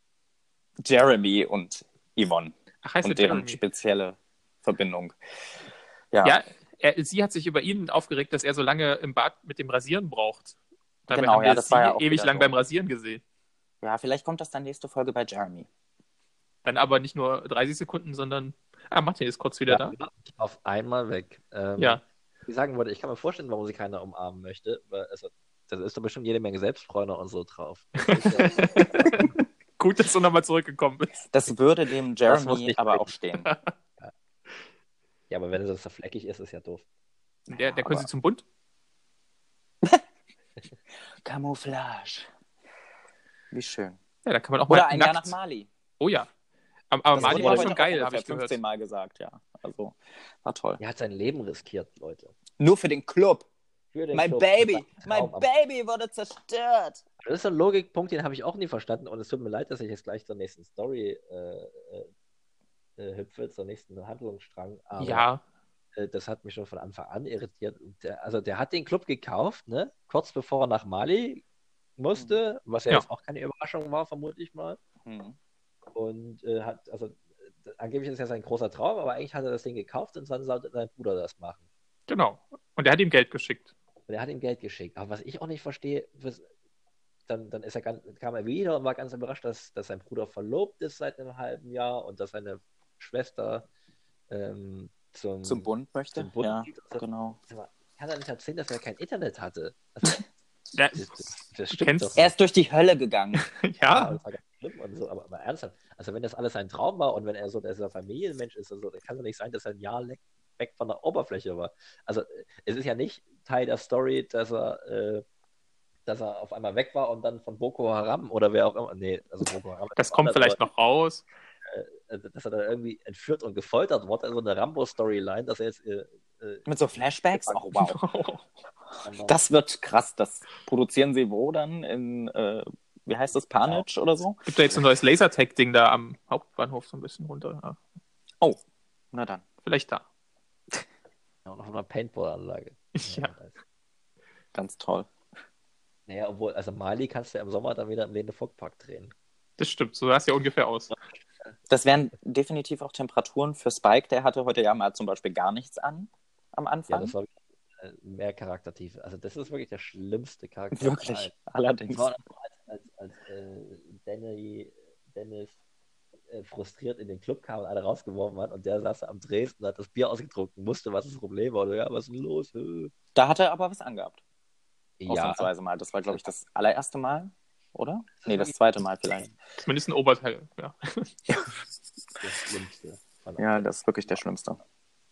Jeremy und Yvonne Ach, heißt und er deren Jeremy? spezielle Verbindung. Ja, Ja, er, sie hat sich über ihn aufgeregt, dass er so lange im Bad mit dem Rasieren braucht. Dabei Genau, haben wir ja, das war ja sie auch ewig wieder lang so. beim Rasieren gesehen. ja, vielleicht kommt das dann nächste Folge bei Jeremy. Dann aber nicht nur 30 Sekunden, sondern. Ah, Martin ist kurz wieder Ja, da. auf einmal weg. Ähm, Ja. Wie ich sagen wollte, ich kann mir vorstellen, warum sie keiner umarmen möchte. Weil es, da ist doch bestimmt jede Menge Selbstfreunde und so drauf. Das ist ja- Gut, dass du nochmal zurückgekommen bist. Das würde dem Das muss Jeremy nicht aber sein. auch stehen. ja, aber wenn es so fleckig ist, ist ja doof. Der, der aber- können sie zum Bund. Camouflage. Wie schön. Ja, da kann man auch Oder mal ein Jahr nackt. nach Mali. oh ja. Aber, aber Das Mali wurde war heute schon auch geil, ungefähr habe ich gehört. 15 Mal gesagt, ja. Also, war toll. Er hat sein Leben riskiert, Leute. Nur für den Club. Für den Mein Club. Baby. Das war ein Mein Traum. Baby wurde zerstört. Das ist ein Logikpunkt, den habe ich auch nie verstanden. Und es tut mir leid, dass ich jetzt gleich zur nächsten Story äh, äh, hüpfe, zur nächsten Handlungsstrang. Aber Ja, äh, das hat mich schon von Anfang an irritiert. Und der, also der hat den Club gekauft, ne? kurz bevor er nach Mali musste, was ja, Mhm. Ja. jetzt auch keine Überraschung war, vermute ich mal. Hm. Und äh, hat, also äh, angeblich ist das ein großer Traum, aber eigentlich hat er das Ding gekauft und dann sollte sein Bruder das machen. genau. Und er hat ihm Geld geschickt. Und er hat ihm Geld geschickt. Aber was ich auch nicht verstehe, was, dann, dann ist er ganz, kam er wieder und war ganz überrascht, dass, dass sein Bruder verlobt ist seit einem halben Jahr und dass seine Schwester ähm, zum, Zum Bund möchte. zum Bund ja, geht. Also, genau. kann er nicht erzählen, dass er kein Internet hatte. Also, Ja, das, das kennst- stimmt doch. Er ist durch die Hölle gegangen. Ja, ja das war ganz schlimm und so, aber, aber ernsthaft. Also wenn das alles ein Traum war und wenn er so dieser Familienmensch ist und so, dann kann doch nicht sein, dass er ein Jahr le- weg von der Oberfläche war. Also äh, es ist ja nicht Teil der Story, dass er, äh, dass er auf einmal weg war und dann von Boko Haram oder wer auch immer. Nee, also Boko Haram. Das kommt vielleicht noch raus. Äh, dass er dann irgendwie entführt und gefoltert wurde, also eine Rambo-Storyline, dass er jetzt. Äh, äh, Mit so Flashbacks? Oh, wow. einmal- Das wird krass. Das produzieren sie wo dann? In, äh, wie heißt das? Panitsch oder so? Gibt da jetzt ein neues Lasertag-Ding da am Hauptbahnhof so ein bisschen runter? Ja, Oh, na dann. vielleicht da. ja, und noch eine Paintball-Anlage. Ja. nice. Ganz toll. Naja, obwohl, also Mali kannst du ja im Sommer dann wieder im Lehne Park drehen. Das stimmt, so sah es ja ungefähr aus. Das wären definitiv auch Temperaturen für Spike. Der hatte heute ja mal zum Beispiel gar nichts an am Ja, Anfang. das war äh, mehr Charaktertiefe. Also das ist wirklich der schlimmste Charakter. Wirklich, Ich allerdings. war dann so, als, als, als äh, Danny, Dennis äh, frustriert in den Club kam und alle rausgeworfen hat und der saß da am Dresden, hat das Bier ausgetrunken, wusste, was das Problem war. Oder, ja, was ist denn los? Äh. Da hat er aber was angehabt. Ja, Ausnahmsweise mal. Das war, glaube ich, das allererste Mal, oder? Nee, das zweite Mal vielleicht. Zumindest ein Oberteil. Ja. das Schlimmste. Von Ja, das ist wirklich der Schlimmste.